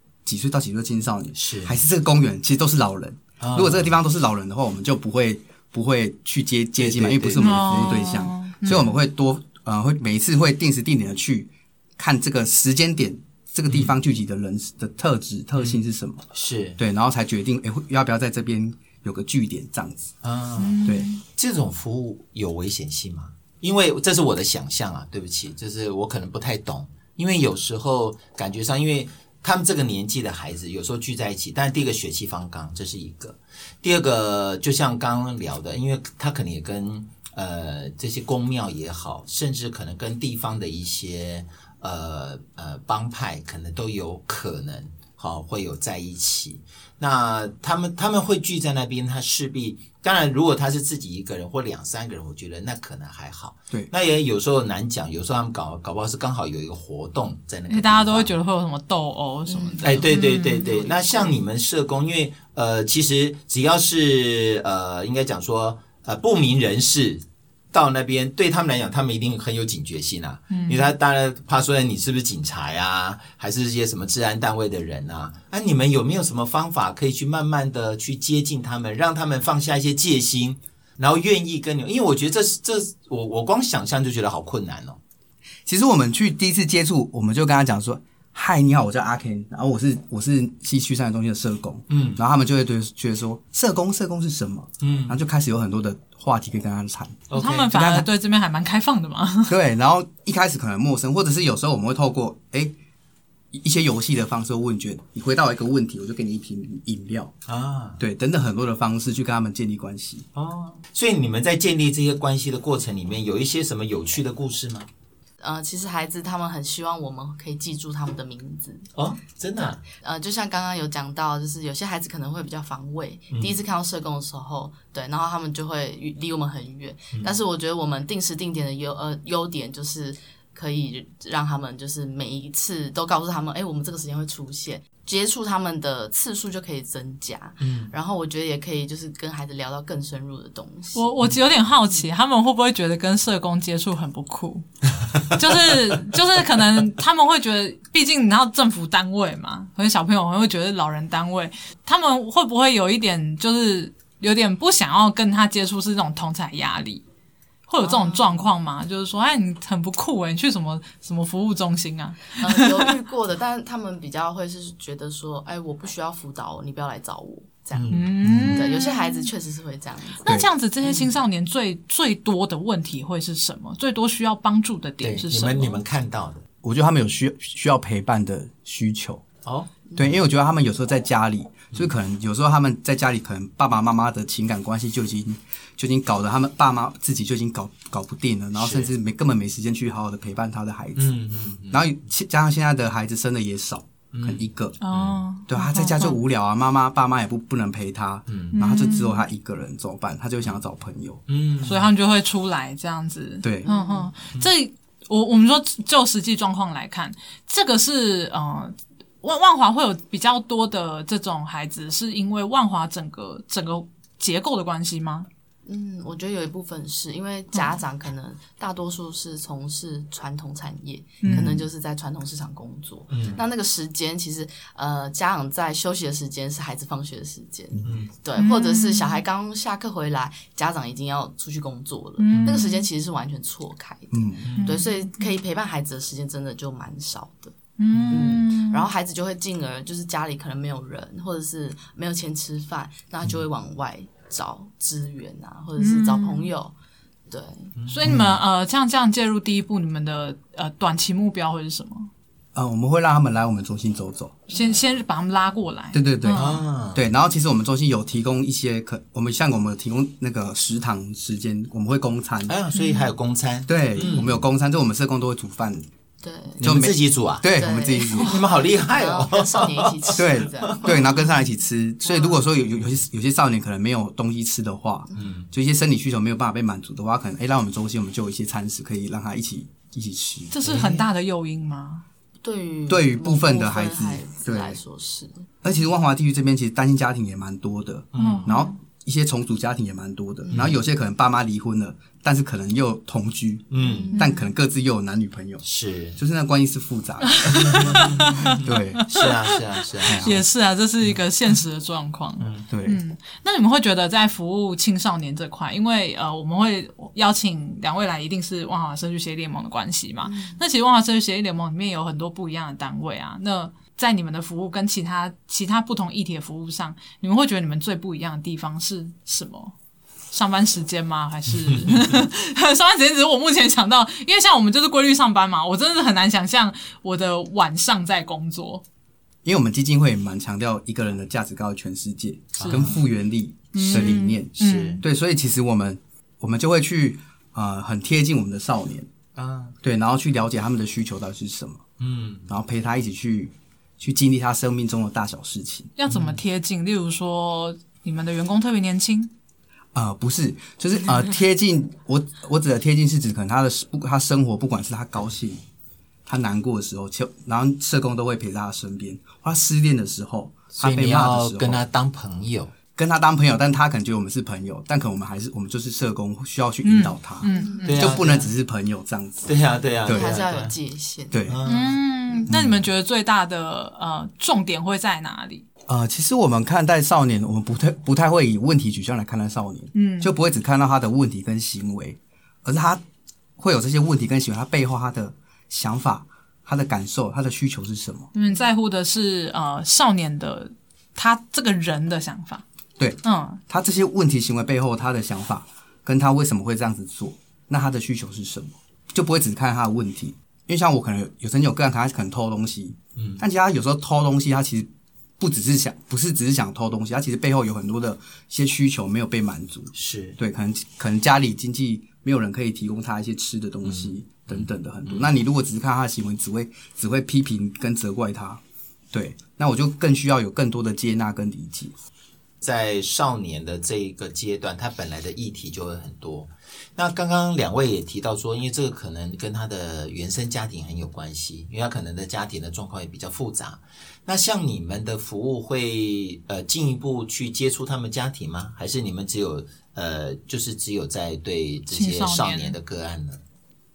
几岁到几岁的青少年，是还是这个啊公园其实都是老人。如果这个地方都是老人的话，我们就不会不会去接接近嘛，对对因为不是我们的服务对象，哦所以我们会多呃会每一次会定时定点的去看这个时间点。这个地方聚集的人的特质、特性是什么？是，对，然后才决定，哎，会要不要在这边有个据点这样子？啊嗯，对，这种服务有危险性吗？因为这是我的想象啊，对不起，就是我可能不太懂，因为有时候感觉上，因为他们这个年纪的孩子有时候聚在一起，但第一个血气方刚，这是一个；第二个，就像刚刚聊的，因为他可能也跟呃这些公庙也好，甚至可能跟地方的一些呃呃帮派，可能都有可能好、会有在一起。那他们他们会聚在那边，他势必当然，如果他是自己一个人或两三个人，我觉得那可能还好。对那也有时候难讲，有时候他们搞搞不好是刚好有一个活动在那嗯因个，为大家都会觉得会有什么斗殴什么的。哎，对对嗯对对，那像你们社工，因为呃，其实只要是呃，应该讲说呃，不明人士到那边，对他们来讲，他们一定很有警觉性啊，嗯因为他当然怕说哎你是不是警察呀、还是一些什么治安单位的人啊？啊，你们有没有什么方法可以去慢慢的去接近他们，让他们放下一些戒心，然后愿意跟你？因为我觉得这是这是我我光想象就觉得好困难哦。其实我们去第一次接触，我们就跟他讲说：“嗨，你好，我叫阿 Ken，然后我是我是西区三中心的社工。”嗯，然后他们就会觉得觉得说：“社工，社工是什么？”嗯，然后就开始有很多的话题可以跟他谈。哦 OK，他们反而对这边还蛮开放的嘛。对，然后一开始可能陌生，或者是有时候我们会透过哎一一些游戏的方式问卷，你回答我一个问题，我就给你一瓶饮料，啊，对，等等很多的方式去跟他们建立关系。哦，所以你们在建立这些关系的过程里面，有一些什么有趣的故事吗？呃，其实孩子他们很希望我们可以记住他们的名字，哦，真的啊、呃，就像刚刚有讲到，就是有些孩子可能会比较防卫，第一次看到社工的时候，对，然后他们就会与离我们很远。但是我觉得我们定时定点的优呃优点就是。可以让他们就是每一次都告诉他们，哎、我们这个时间会出现，接触他们的次数就可以增加。嗯，然后我觉得也可以就是跟孩子聊到更深入的东西。我我有点好奇，嗯他们会不会觉得跟社工接触很不酷？ 就是就是，可能他们会觉得，毕竟你知道政府单位嘛，所以小朋友会觉得老人单位，他们会不会有一点就是有点不想要跟他接触，是那种同才压力？会有这种状况吗？嗯就是说，哎，你很不酷哎、你去什么什么服务中心啊？嗯，有遇过的，但他们比较会是觉得说，哎，我不需要辅导，你不要来找我这样。嗯，对，有些孩子确实是会这样子。那这样子，这些青少年最最多的问题会是什么？最多需要帮助的对点是你什么？们你们看到的我觉得他们有需需要陪伴的需求，哦，对，因为我觉得他们有时候在家嗯里，就是可能有时候他们在家里，可能爸爸妈妈的情感关系就已经就已经搞得他们爸妈自己就已经搞搞不定了，然后是甚至没根本没时间去好好的陪伴他的孩子，嗯嗯然后其加上现在的孩子生的也少，可能一个，哦，嗯对啊，他在家就无聊啊，妈妈爸妈也不不能陪他，然后他就只有他一个人怎么办？他就想要找朋友，嗯，所以他们就会出来这样子。对嗯嗯，这我我们说就实际状况来看，这个是呃。万万华会有比较多的这种孩子，是因为万华整个整个结构的关系吗？嗯，我觉得有一部分是因为家长可能大多数是从事传统产业，可能就是在传统市场工作。嗯，那那个时间其实呃，家长在休息的时间是孩子放学的时间，嗯，对，或者是小孩刚下课回来，家长已经要出去工作了，那个时间其实是完全错开的。嗯，对，所以可以陪伴孩子的时间真的就蛮少的。嗯，然后孩子就会进而就是家里可能没有人，或者是没有钱吃饭，那他就嗯会往外找资源啊，或者是找朋友。对，所以你们呃，像这样介入第一步，你们的呃短期目标会是什么？呃，我们会让他们来我们中心走走，先先把他们拉过来。对对对，啊，对，然后其实我们中心有提供一些可，我们像我们有提供那个食堂时间，我们会供餐。啊，所以还有公餐，对，我们有供餐，就我们社工都会煮饭，对，你们自己煮啊？对对我们自己煮。 你们好厉害然 后哦！跟少年一起 吃，哎对这样。对，然后跟上来一起吃。所以如果说有有有些有些少年可能没有东西吃的话，嗯，就一些生理需求没有办法被满足的话，可能哎，让我们中心我们就有一些餐食可以让他一起一起吃。这是很大的诱因吗？对于对于某部分的孩孩子对来说是，而其实万华地区这边其实单亲家庭也蛮多的，嗯，然后一些重组家庭也蛮多的，然后有些可能爸妈离婚了，但是可能又同居，嗯，但可能各自又有男女朋友，是就是那关系是复杂的。对是啊是啊是 啊，也是啊，这是一个现实的状况。对，那你们会觉得在服务青少年这块，因为呃，我们会邀请两位来，一定是万华社区协议联盟的关系嘛。那其实万华社区协议联盟里面有很多不一样的单位啊。那在你们的服务跟其他其他不同议题的服务上，你们会觉得你们最不一样的地方是什么？上班时间吗？还是上班时间？只是我目前想到，因为像我们就是规律上班嘛，我真的是很难想象我的晚上在工作。因为我们基金会也蛮强调一个人的价值高于全世界跟复原力的理念，是对，所以其实我们我们就会去呃很贴近我们的少年，啊，对，然后去了解他们的需求到底是什么，嗯，然后陪他一起去去经历他生命中的大小事情。要怎么贴近？例如说，你们的员工特别年轻，呃，不是，就是呃，贴近我我指的贴近是指可能他的不他生活，不管是他高兴、他难过的时候，就然后社工都会陪在他身边；或他失恋的时候，所他以被你骂的要时候，跟他当朋友，跟他当朋友，但他可能觉得我们是朋友，但可能我们还是我们就是社工，需要去引导他，嗯对啊就不能只是朋友这样子。对呀对呀，对还是要对有啊界限。对，嗯，那你们觉得最大的呃重点会在哪里？嗯呃，其实我们看待少年，我们不太不太会以问题取向来看待少年，嗯，就不会只看到他的问题跟行为，而是他会有这些问题跟行为，他背后他的想法、他的感受、他的需求是什么？你们在乎的是呃少年的他这个人的想法，对嗯，他这些问题行为背后他的想法，跟他为什么会这样子做，那他的需求是什么？就不会只看他的问题，因为像我可能有有曾经有个案，他可能偷东西，嗯，但其实他有时候偷东西，他其实不只是想，不是只是想偷东西，他其实背后有很多的一些需求没有被满足，是对，可能可能家里经济没有人可以提供他一些吃的东西、等等的很多。那你如果只是看他的行为，只会只会批评跟责怪他，对，那我就更需要有更多的接纳跟理解。在少年的这一个阶段，他本来的议题就会很多。那刚刚两位也提到说，因为这个可能跟他的原生家庭很有关系，因为他可能的家庭的状况也比较复杂。那像你们的服务会呃进一步去接触他们家庭吗？还是你们只有呃就是只有在对这些青少少年年的个案呢？